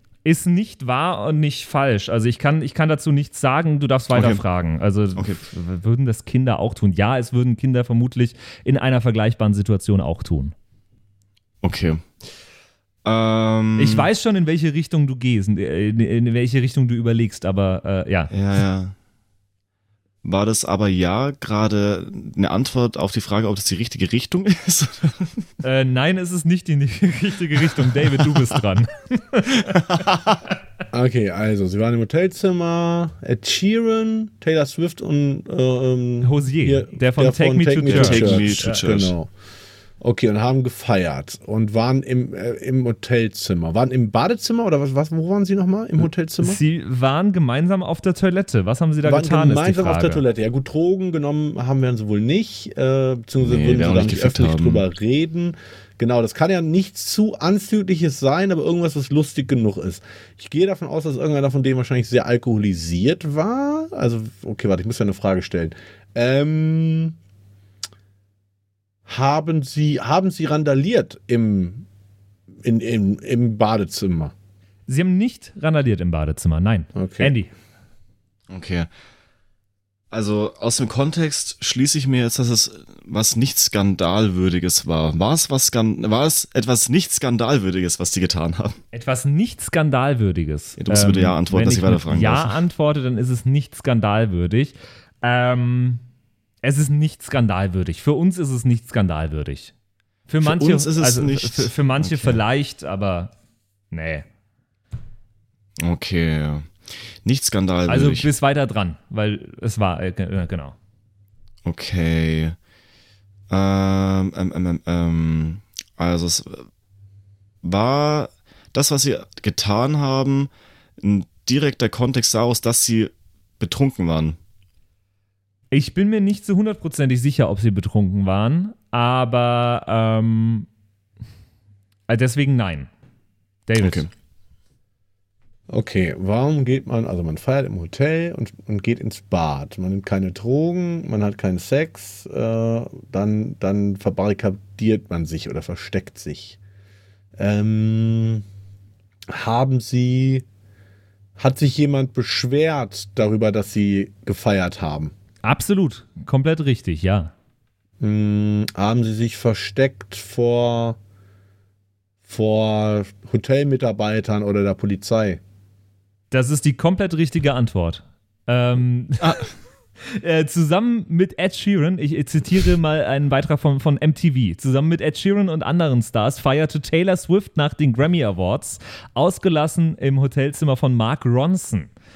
ist nicht wahr und nicht falsch. Also ich kann, ich kann dazu nichts sagen, du darfst weiter Okay. fragen. Also Okay. würden das Kinder auch tun? Ja, es würden Kinder vermutlich in einer vergleichbaren Situation auch tun. Okay. Ähm, Ich weiß schon, in welche Richtung du gehst, in, in, in welche Richtung du überlegst, aber äh, ja. Ja, ja. War das aber ja gerade eine Antwort auf die Frage, ob das die richtige Richtung ist? Äh, nein, es ist nicht in die richtige Richtung. David, du bist dran. Okay, also sie waren im Hotelzimmer, Ed Sheeran, Taylor Swift und ähm, Hosier, hier, der von Take Me to Church. Take Me to Church. Genau. Okay, und haben gefeiert und waren im, äh, im Hotelzimmer. Waren im Badezimmer oder was, was wo waren sie nochmal? Im Hotelzimmer? Sie waren gemeinsam auf der Toilette. Was haben sie da waren getan? Ist die gemeinsam auf der Toilette. Ja gut, Drogen genommen haben wir sie wohl nicht, äh, beziehungsweise Nee, würden wir sie auch da nicht öffentlich haben. drüber reden. Genau, das kann ja nichts zu Anzügliches sein, aber irgendwas, was lustig genug ist. Ich gehe davon aus, dass irgendeiner von denen wahrscheinlich sehr alkoholisiert war. Also, okay, warte, ich muss ja eine Frage stellen. Ähm, haben Sie, haben Sie randaliert im, in, im, im Badezimmer? Sie haben nicht randaliert im Badezimmer. Nein. Okay. Andy. Okay. Also aus dem Kontext schließe ich mir jetzt, dass es was nicht skandalwürdiges war. War es was skan war es etwas nicht skandalwürdiges, was die getan haben? Etwas nicht skandalwürdiges. Ja, du musst bitte Ja antworten, wenn dass ich ich weiter fragen Ja darf. antworte, dann ist es nicht skandalwürdig. Ähm, es ist nicht skandalwürdig. Für uns ist es nicht skandalwürdig. Für manche, uns ist es also nicht- Für, für manche Okay. vielleicht, aber nee. Okay. Nicht Also skandalwürdig. bis weiter dran, weil es war, äh, äh, genau. Okay. Ähm, ähm, ähm, ähm, ähm, also es war das, was sie getan haben, ein direkter Kontext daraus, dass sie betrunken waren. Ich bin mir nicht zu hundertprozentig sicher, ob sie betrunken waren, aber ähm, äh, deswegen nein. David. Okay. Okay, warum geht man, also man feiert im Hotel und, und geht ins Bad. Man nimmt keine Drogen, man hat keinen Sex, äh, dann, dann verbarrikadiert man sich oder versteckt sich. Ähm, haben Sie, hat sich jemand beschwert darüber, dass Sie gefeiert haben? Absolut, komplett richtig, ja. Hm, haben Sie sich versteckt vor, vor Hotelmitarbeitern oder der Polizei? Das ist die komplett richtige Antwort. Ähm, äh, zusammen mit Ed Sheeran, ich, ich zitiere mal einen Beitrag von, von MTV, zusammen mit Ed Sheeran und anderen Stars feierte Taylor Swift nach den Grammy Awards, ausgelassen im Hotelzimmer von Mark Ronson.